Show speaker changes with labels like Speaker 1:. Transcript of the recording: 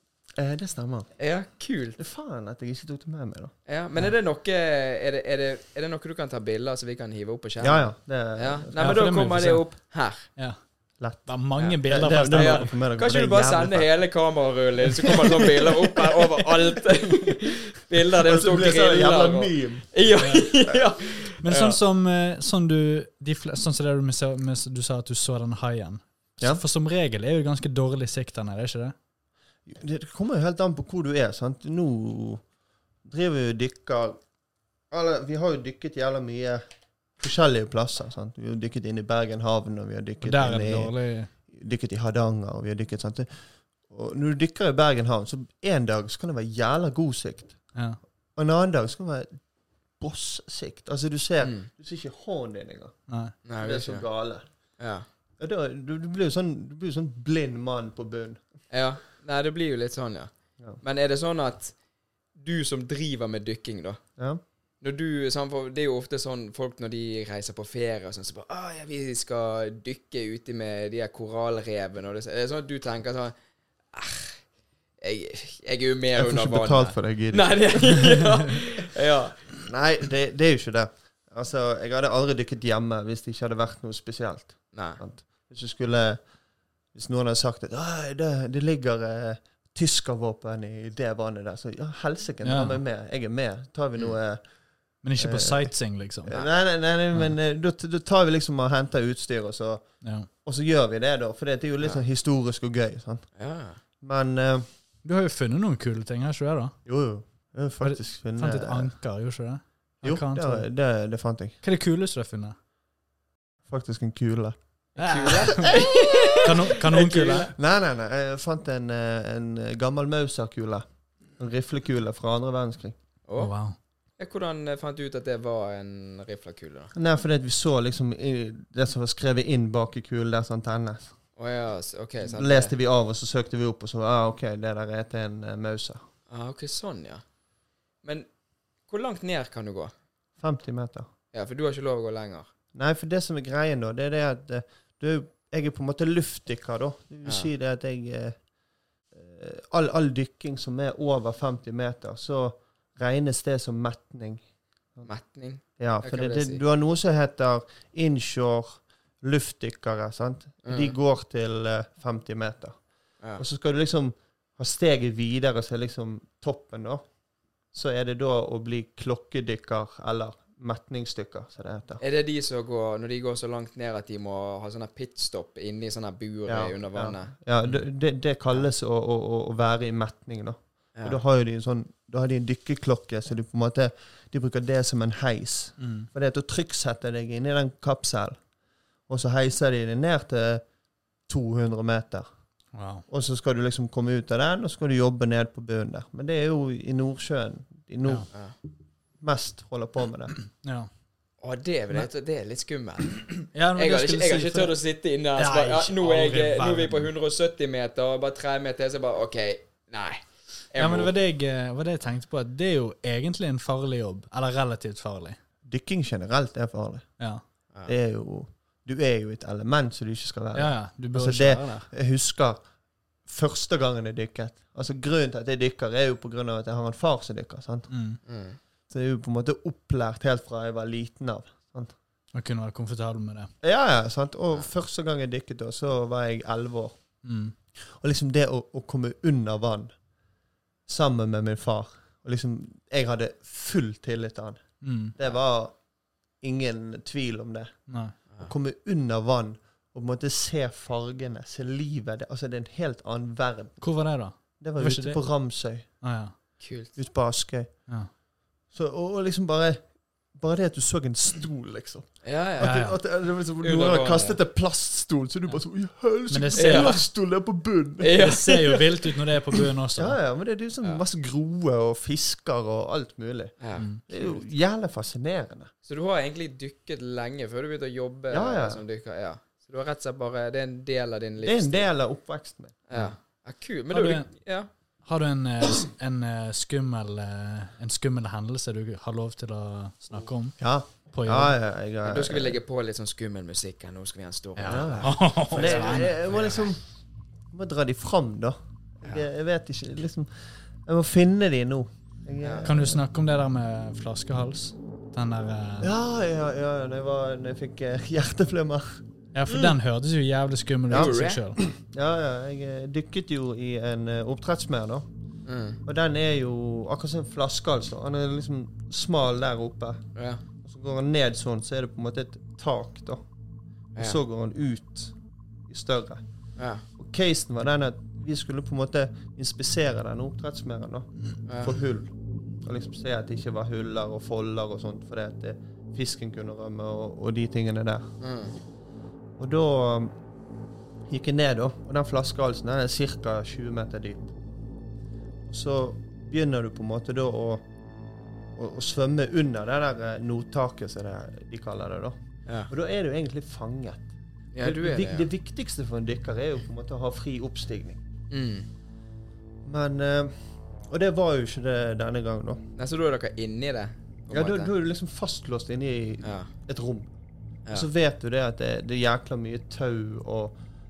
Speaker 1: Eh, det stemmer.
Speaker 2: Ja, kult.
Speaker 1: Det er faen at jeg ikke tok det med meg, da.
Speaker 2: Ja, men er det noe er det, er, det, er det noe du kan ta bilder av så vi kan hive opp på skjermen?
Speaker 1: Ja, ja. Det
Speaker 2: Ja. Nei,
Speaker 3: Ja,
Speaker 2: men
Speaker 3: for
Speaker 2: da
Speaker 3: det må vi
Speaker 2: kommer
Speaker 3: få
Speaker 2: det
Speaker 3: se.
Speaker 2: opp her.
Speaker 3: Ja.
Speaker 1: Lett.
Speaker 3: Det er mange
Speaker 2: Ja.
Speaker 3: bilder
Speaker 1: det, det, det,
Speaker 2: Ja.
Speaker 1: må dere få med dere,
Speaker 2: Kan ikke du bare
Speaker 1: sender
Speaker 2: sende
Speaker 1: fett.
Speaker 2: hele kamerarullen din, så kommer det sånne bilder opp her overalt? bilder der det står
Speaker 1: sånn jævla
Speaker 2: griller og
Speaker 1: meme.
Speaker 2: ja, ja.
Speaker 3: Men sånn som eh, sånn du, de, sånn som det du, med, med, du sa at du så den haien.
Speaker 1: Ja.
Speaker 3: For som regel er jo ganske dårlig sikt den er ikke det?
Speaker 1: Det det kommer jo helt an på hvor du er. sant? Nå driver vi og dykker Eller, vi har jo dykket jævla mye forskjellige plasser. sant? Vi har dykket inn i Bergen havn, og vi har dykket inn i dykket i Hardanger, og vi har dykket sant? Og når du dykker i Bergen havn, så en dag så kan det være jævla god sikt.
Speaker 3: Ja.
Speaker 1: Og en annen dag så kan det være boss-sikt. Altså, du ser,
Speaker 2: Mm.
Speaker 1: du ser ikke hånden din engang.
Speaker 3: Nei.
Speaker 2: Nei,
Speaker 1: Det er så gale.
Speaker 2: Ja.
Speaker 1: Ja, da, du, du blir jo sånn, du blir sånn blind mann på bunn.
Speaker 2: ja. Nei, det blir jo litt sånn, ja.
Speaker 1: Ja.
Speaker 2: Men er det sånn at du som driver med dykking, da
Speaker 1: Ja.
Speaker 2: Når du, sånn, Det er jo ofte sånn folk når de reiser på ferie og sånn, så bare ah, ja, 'Vi skal dykke ute med de her korallrevene.' Og det, er sånn at du tenker sånn ah, jeg, jeg er jo mer
Speaker 1: Jeg får ikke betalt for det, gidder
Speaker 2: Nei, det, ja. ja.
Speaker 1: Nei, det, det er jo ikke det. Altså, Jeg hadde aldri dykket hjemme hvis det ikke hadde vært noe spesielt.
Speaker 2: Nei.
Speaker 1: Hvis du skulle Hvis noen hadde sagt at det, det ligger eh, tyskervåpen i det vannet der, så ja, helsike,
Speaker 3: Ja.
Speaker 1: meg med. Jeg er med. Tar vi
Speaker 2: Mm.
Speaker 3: Men ikke på
Speaker 1: Eh,
Speaker 3: sightseeing, liksom.
Speaker 1: Nei, nei, nei, nei men eh, da da tar vi liksom og henter utstyr, og så,
Speaker 3: Ja.
Speaker 1: og så gjør vi det, da. For det er jo litt sånn historisk og gøy. Sant?
Speaker 2: Ja.
Speaker 1: Men uh,
Speaker 3: Du har jo funnet noen kule ting, har ikke du det? da?
Speaker 1: jo, jo. Jeg har faktisk funnet
Speaker 3: Fant et anker, gjorde ikke det?
Speaker 1: Jo, det, det, det fant jeg.
Speaker 3: Hva er det kuleste du har funnet?
Speaker 1: Faktisk en kule.
Speaker 3: Kanon, kanonkule?
Speaker 1: Nei, nei, nei. Jeg fant en, en gammel Mauser-kule. En riflekule fra andre verdenskrig.
Speaker 2: Oh.
Speaker 3: Wow.
Speaker 2: Hvordan eh, fant du ut at det var en riflekule, da?
Speaker 1: Nei, fordi vi så liksom i, det som var skrevet inn bak i kulen, der som tennes.
Speaker 2: Å ja, okay, OK. sant.
Speaker 1: leste vi av, og så søkte vi opp, og så ah, OK, det der er til en uh, Mauser.
Speaker 2: Ah, ok, sånn, ja. Men hvor langt ned kan du gå?
Speaker 1: 50 meter.
Speaker 2: Ja, for du har ikke lov å gå lenger.
Speaker 1: Nei, for det som er greien, da, det er det at eh, du, jeg er på en måte luftdykker, da. Det vil
Speaker 2: Ja.
Speaker 1: si det at jeg eh, eh, all, all dykking som er over 50 meter, så regnes det som metning.
Speaker 2: Metning.
Speaker 1: Ja, for det,
Speaker 2: det
Speaker 1: du har noe som heter inshore luftdykkere, sant. De
Speaker 2: Mm.
Speaker 1: går til eh, 50 meter.
Speaker 2: Ja.
Speaker 1: Og så skal du liksom ha steget videre, så er liksom toppen, da. Så er det da å bli klokkedykker, eller metningsdykker, som det heter.
Speaker 2: Er det de som går Når de går så langt ned at de må ha sånne pitstop inni sånne bur
Speaker 1: Ja,
Speaker 2: under vannet?
Speaker 1: Ja, det, det, det kalles å, å- å være i metning, da.
Speaker 2: Ja.
Speaker 1: Og da har jo de en sånn Da har de en dykkerklokke, så de på en måte De bruker det som en heis.
Speaker 3: Mm.
Speaker 1: For det er å trykksette deg inni den kapselen, og så heiser de deg ned til 200 meter.
Speaker 3: Wow.
Speaker 1: Og så skal du liksom komme ut av den, og så skal du jobbe ned på bunnen der. Men det er jo i Nordsjøen de nord
Speaker 2: Ja.
Speaker 1: mest holder på med det.
Speaker 3: Ja.
Speaker 2: Å, det, er det er litt skummelt.
Speaker 3: Ja,
Speaker 2: Jeg har ikke, jeg har ikke tørt å sitte inne.
Speaker 3: Nei,
Speaker 2: bare, Ja, nå, er jeg, nå er vi på 170 meter, og bare tre meter så så bare OK, nei.
Speaker 3: Ja, men det var det, jeg, eh, var det jeg tenkte på, at det er jo egentlig en farlig jobb. Eller relativt farlig.
Speaker 1: Dykking generelt er farlig.
Speaker 3: Ja,
Speaker 1: Det er jo Du er jo et element som du ikke skal være.
Speaker 3: ja. ja du burde
Speaker 1: Altså,
Speaker 3: ikke
Speaker 1: det-
Speaker 3: være der.
Speaker 1: Jeg husker første gangen jeg dykket. Altså Grunnen til at jeg dykker, er jo på grunn av at jeg har en far som dykker. sant?
Speaker 3: Mm.
Speaker 2: Mm.
Speaker 1: Så jeg er jo på en måte opplært helt fra jeg var liten av. sant?
Speaker 3: Og kunne være komfortabel med det.
Speaker 1: Ja, ja, sant? Og første gang jeg dykket, da, så var jeg elleve år.
Speaker 3: Mm.
Speaker 1: Og liksom det å, å komme under vann sammen med min far og liksom, Jeg hadde full tillit til han.
Speaker 3: Mm.
Speaker 1: Det var ingen tvil om det.
Speaker 3: Nei.
Speaker 1: Å komme under vann og på en måte se fargene, se livet det, altså Det er en helt annen verden.
Speaker 3: Hvor var det, da?
Speaker 1: Det var
Speaker 3: Var
Speaker 1: ute
Speaker 3: det-
Speaker 1: på Ramsøy,
Speaker 3: Ah, ja.
Speaker 2: Kult.
Speaker 1: ute på Askøy.
Speaker 3: Ja.
Speaker 1: Så, og, og liksom bare Bare det at du så en stol, liksom.
Speaker 2: Ja, ja.
Speaker 1: At, det,
Speaker 3: ja.
Speaker 1: at det, liksom, Noen
Speaker 2: har
Speaker 1: kastet en plaststol, så du bare så I
Speaker 3: Men
Speaker 1: helsike,
Speaker 3: det ser-
Speaker 1: plaststol er på bunnen!
Speaker 2: Ja.
Speaker 3: Det ser jo vilt ut når det er på bunnen også.
Speaker 1: Ja, ja, men det er jo sånn masse groer og fisker og alt mulig.
Speaker 2: Ja.
Speaker 3: Mm.
Speaker 1: Det er jo jævlig fascinerende.
Speaker 2: Så du har egentlig dykket lenge før du begynte å jobbe
Speaker 1: Ja, ja.
Speaker 2: som dykker? Ja. Så du har rett og slett bare Det er en del av din
Speaker 1: Det er en del av oppveksten min.
Speaker 2: Ja. ja Kul. Men
Speaker 3: Har du
Speaker 2: du Ja.
Speaker 3: Har du en, eh, en, eh, skummel, eh, en skummel hendelse du har lov til å snakke om
Speaker 1: Ja,
Speaker 3: på
Speaker 1: ja, ja jeg,
Speaker 2: jeg, Da skal vi legge på litt sånn skummel musikk her. Nå skal vi ha en stor
Speaker 3: Ja.
Speaker 1: Det, jeg, jeg må liksom Jeg må dra de fram, da. Jeg, jeg vet ikke liksom Jeg må finne de nå. Jeg,
Speaker 3: Kan du snakke om det der med flaskehals? Den der
Speaker 1: Ja, ja, ja. Da jeg, var, når jeg fikk hjerteflimmer.
Speaker 3: Ja, for den hørtes jo jævlig skummel ut i seg sjøl.
Speaker 1: Ja, ja. Jeg eh, dykket jo i en uh, oppdrettsmer, da.
Speaker 2: Mm.
Speaker 1: Og den er jo akkurat som en flaskehals. Han er liksom smal der oppe.
Speaker 2: Ja.
Speaker 1: Og så går han ned sånn, så er det på en måte et tak, da. Og
Speaker 2: Ja.
Speaker 1: så går han ut i større.
Speaker 2: Ja.
Speaker 1: Og casen var den at vi skulle på en måte inspisere den oppdrettsmeren da,
Speaker 2: Ja.
Speaker 1: for hull. Og liksom se at det ikke var huller og folder og sånt, fordi at det, fisken kunne rømme og, og de tingene der.
Speaker 2: Mm.
Speaker 1: Og da um, gikk jeg ned, da. Og den flaskehalsen den er ca. 20 meter dyp. Så begynner du på en måte da å, å, å svømme under det der eh, nottaket, som de kaller det. da.
Speaker 2: Ja.
Speaker 1: Og da er du egentlig fanget.
Speaker 2: ja, du er
Speaker 1: det,
Speaker 2: ja.
Speaker 1: det viktigste for en dykker er jo på en måte å ha fri oppstigning.
Speaker 2: Mm.
Speaker 1: Men eh, Og det var jo ikke det denne gangen, da.
Speaker 2: Nei, så da er dere inni det?
Speaker 1: Ja, Da da er du liksom fastlåst inne i et rom.
Speaker 2: Ja.
Speaker 1: Og så vet du det at det, det er jækla mye tau og